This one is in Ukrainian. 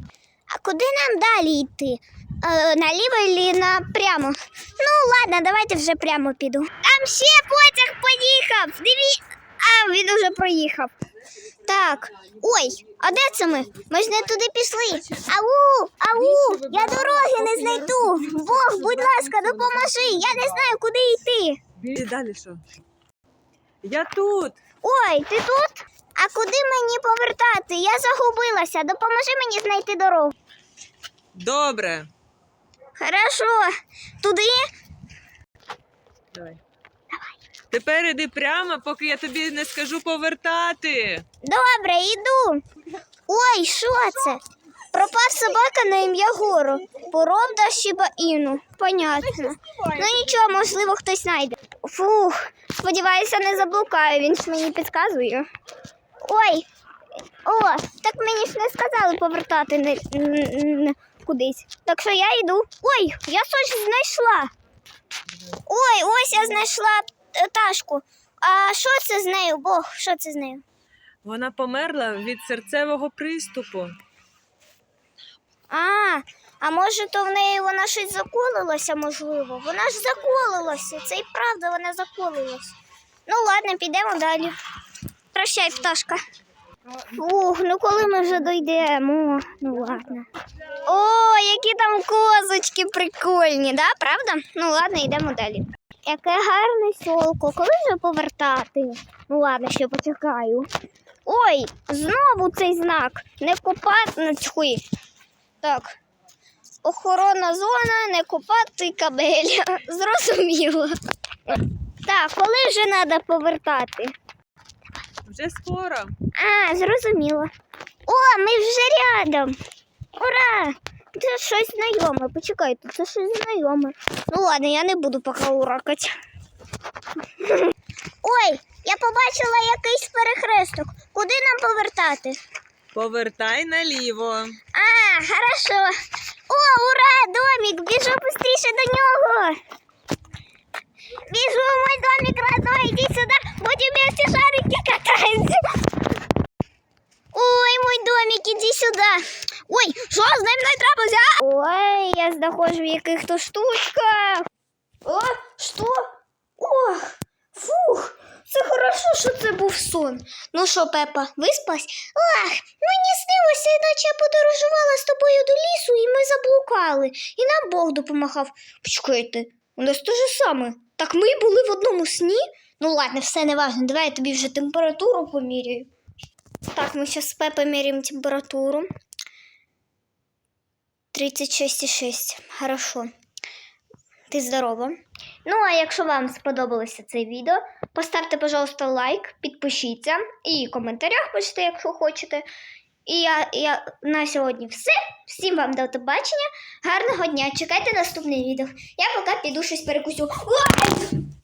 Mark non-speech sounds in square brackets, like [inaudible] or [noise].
А куди нам далі йти? Е, наліво чи напрямо? Ну, ладно, давайте вже прямо піду. Там ще потяг поїхав. Диві... А, він уже проїхав. Так. Ой, а де це ми? Ми ж не туди пішли. Ау, ау, я дороги не знайду. Бог, будь ласка, допоможи. Я не знаю, куди йти. І далі що? Я тут. Ой, ти тут? А куди мені повертати? Я загубилася. Допоможи мені знайти дорогу. Добре. Хорошо. Туди? Давай. Тепер іди прямо, поки я тобі не скажу повертати. Добре, йду. Ой, що це? Пропав собака на ім'я Гору. Поробда Шіба Іну. Понятно. Ну нічого, можливо, хтось знайде. Фух, сподіваюся, не заблукаю, він ж мені підказує. Ой. О, так мені ж не сказали повертати кудись. Так що я йду. Ой, я щось знайшла. Ой, ось я знайшла е, ташку. А що це з нею? Бог, що це з нею? Вона померла від серцевого приступу. А, а може, то в неї вона щось заколилася, можливо. Вона ж заколилася. Це і правда, вона заколилася. Ну ладно, підемо далі. Прощай, пташка. Ух, ну коли ми вже дійдемо? Ну ладно. О, які там козочки прикольні, да, правда? Ну ладно, йдемо далі. Яке гарне сьолко. Коли вже повертати? Ну ладно, ще почекаю. Ой, знову цей знак. Не копати. Ну. Так. Охоронна зона, не копати кабель. [laughs] Зрозуміло. Так, коли вже треба повертати? Вже скоро. А, зрозуміло. О, ми вже рядом. Ура! Це щось знайоме. Почекайте, це щось знайоме. Ну ладно, я не буду поки уракати. [laughs] Ой, я побачила якийсь перехресток. Куди нам повертати? Повертай наліво. А, хорошо. О, ура, домик, біжу швидше до нього. Біжу, мой домик родной, иди сюда, будем вместе шарики катаемся. Ой, мой домик, иди сюда. Ой, що з ним не трапилося? Знаходжу в яких-то штучках. О, що? Ох, фух, це хорошо, що це був сон. Ну що, Пепа, виспалась? Ах, мені снилося, наче я подорожувала з тобою до лісу, і ми заблукали, і нам Бог допомагав. Почекайте, у нас те ж саме. Так ми були в одному сні? Ну ладно, все не важно, давай я тобі вже температуру поміряю. Так, ми зараз з Пепою міряємо температуру. 36,6. Хорошо. Ти здорова. Ну, а якщо вам сподобалося це відео, поставте, пожалуйста, лайк, підпишіться і в коментарях пишіть, якщо хочете. І я, я на сьогодні все. Всім вам до побачення. Гарного дня. Чекайте наступне відео. Я поки піду щось перекусю.